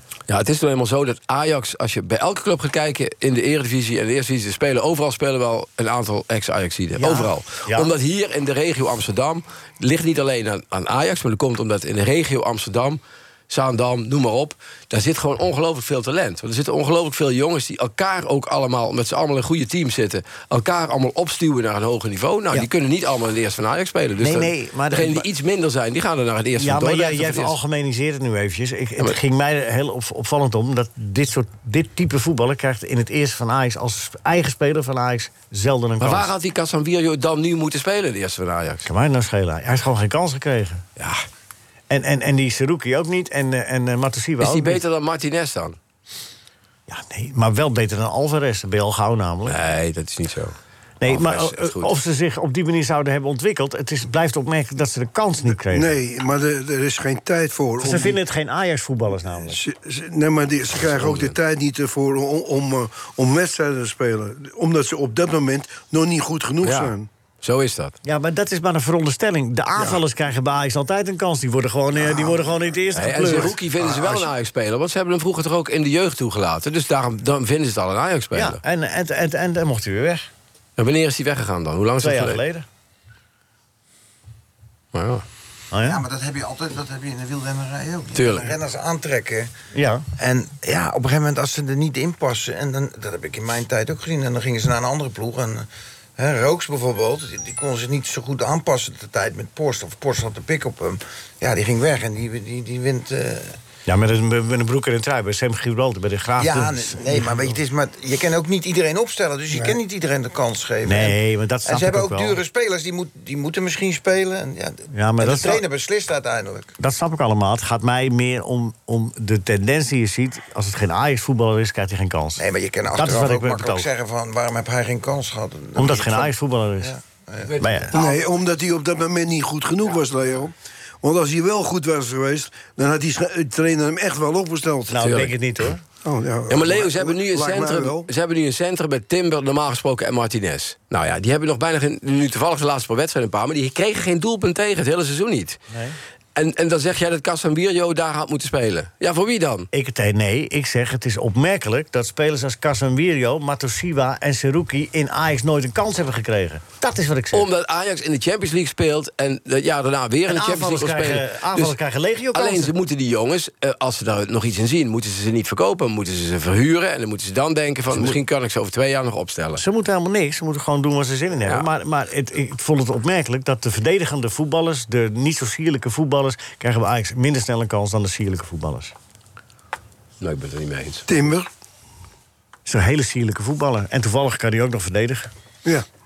Ja, het is nou eenmaal zo dat Ajax, als je bij elke club gaat kijken... in de Eredivisie en de Eerste Divisie, spelen overal spelen wel een aantal ex-Ajaxiden. Ja. Overal. Ja. Omdat hier in de regio Amsterdam... ligt niet alleen aan, aan Ajax, maar dat komt omdat in de regio Amsterdam... Zaandam, noem maar op. Daar zit gewoon ongelooflijk veel talent. Want er zitten ongelooflijk veel jongens die elkaar ook allemaal... omdat ze allemaal in goede teams zitten... elkaar allemaal opstuwen naar een hoger niveau. Nou, Ja. die kunnen niet allemaal in de Eerste van Ajax spelen. Dus Nee, dan- nee, maar de- degenen die iets minder zijn, die gaan er naar het Eerste Ja, van maar jij, Dordrecht of jij het Eerste- veralgemeniseert het nu eventjes. Ik, het maar- ging mij er heel op, opvallend om dat dit, soort, dit type voetballer krijgt in het eerste van Ajax... als eigen speler van Ajax zelden een Maar kans. waar had die Casanvirio dan nu moeten spelen, de eerste van Ajax? Kan mij nou schelen? Hij heeft gewoon geen kans gekregen. Ja. En, en, en die Seruki ook niet en, eh, en eh, Matosiwa Is die ook niet. beter dan Martinez dan? Ja, nee, maar wel beter dan Alvarez. Dat ben je al gauw namelijk. Nee, dat is niet zo. Nee, maar Alvarez is echt eh, goed. of ze zich op die manier zouden hebben ontwikkeld... het is, blijft opmerkelijk dat ze de kans niet kregen. Nee, maar er, er is geen tijd voor. om Ze die- vinden het geen Ajax-voetballers namelijk. Ze- ze- nee, maar die, ze krijgen ook de tijd niet ervoor om, om, eh, om wedstrijden te spelen. Omdat ze op dat moment nog niet goed genoeg Ja, zijn. zo is dat. Ja, maar dat is maar een veronderstelling. De aanvallers krijgen bij Ajax altijd een kans. Die worden gewoon, eh, die worden gewoon in het eerste Ah, Hey, Ah. en gekleurd. Zerouki vinden ze wel een Ajax-speler... want ze hebben hem vroeger toch ook in de jeugd toegelaten. Dus daarom dan vinden ze het al een Ajax-speler. Ja, en, en, en, en dan mocht hij weer weg. En wanneer is hij weggegaan dan? Hoe lang is dat Twee jaar geleden? geleden. Nou ja. Oh, Ja, ja? maar dat heb je altijd, dat heb je in de wielrennerij ook. Je Tuurlijk. kan Renners aantrekken. ja. En ja, op een gegeven moment als ze er niet in passen... en dan, dat heb ik in mijn tijd ook gezien... en dan gingen ze naar een andere ploeg. En, hè, Rooks bijvoorbeeld, die, die kon zich niet zo goed aanpassen... de tijd met Porsche of Porsche had de pik op hem. Ja, die ging weg en die, die, die wint... eh, Ja, met een, met een broek en een trui. Bij Sam Gibraltar, bij de graaf. Ja, toen- nee, nee, maar weet je, het is maar, je kan ook niet iedereen opstellen. Dus je kan niet iedereen de kans geven. Nee, En- maar dat En snap ze ik hebben ook ook, wel. dure spelers, die, moet, die moeten misschien spelen. En, ja, Ja, maar en dat de is- trainer beslist uiteindelijk. Dat snap ik allemaal. Het gaat mij meer om, om de tendens die je ziet. Als het geen Ajax-voetballer is, krijgt hij geen kans. Nee, maar je kan Dat is achteraf wat ik ook ben makkelijk betoogd. zeggen van... waarom heb hij geen kans gehad? Dan moet Omdat het je geen van- Ajax-voetballer is. Maar ja, Nee, omdat hij op dat moment niet goed genoeg was, Leo. Want als hij wel goed was geweest, dan had die scha- trainer hem echt wel opgesteld. nou, ik denk het niet hoor. oh, ja. Ja, maar Leo, ze hebben, nu een Lijkt mij centrum, wel. ze hebben nu een centrum met Timber, normaal gesproken, en Martinez. Nou ja, die hebben nog bijna geen... Nu toevallig de laatste paar wedstrijden een paar... maar die kregen geen doelpunt tegen, het hele seizoen niet. En, en dan zeg jij dat Casemiro daar had moeten spelen. Ja, voor wie dan? Ik, nee, nee, ik zeg het is opmerkelijk dat spelers als Casemiro, Matosiwa en Seruki in Ajax nooit een kans hebben gekregen. Dat is wat ik zeg. Omdat Ajax in de Champions League speelt... en het jaar daarna weer in En de Champions aanvallers League wil krijgen- spelen. aanvallers krijgen legio kansen. Alleen ze moeten die jongens, eh, als ze daar nog iets in zien... moeten ze ze niet verkopen, moeten ze ze verhuren... en dan moeten ze dan denken van... misschien kan ik ze over twee jaar nog opstellen. Ze moeten helemaal niks. Ze moeten gewoon doen wat ze zin in hebben. Ja. Maar, maar het, ik vond het opmerkelijk dat de verdedigende voetballers... de niet zo sierlijke voetballers... krijgen we eigenlijk minder snel een kans dan de sierlijke voetballers. Nou, ik ben het er niet mee eens. Timber. Het is een hele sierlijke voetballer. En toevallig kan hij ook nog verdedigen. Ja.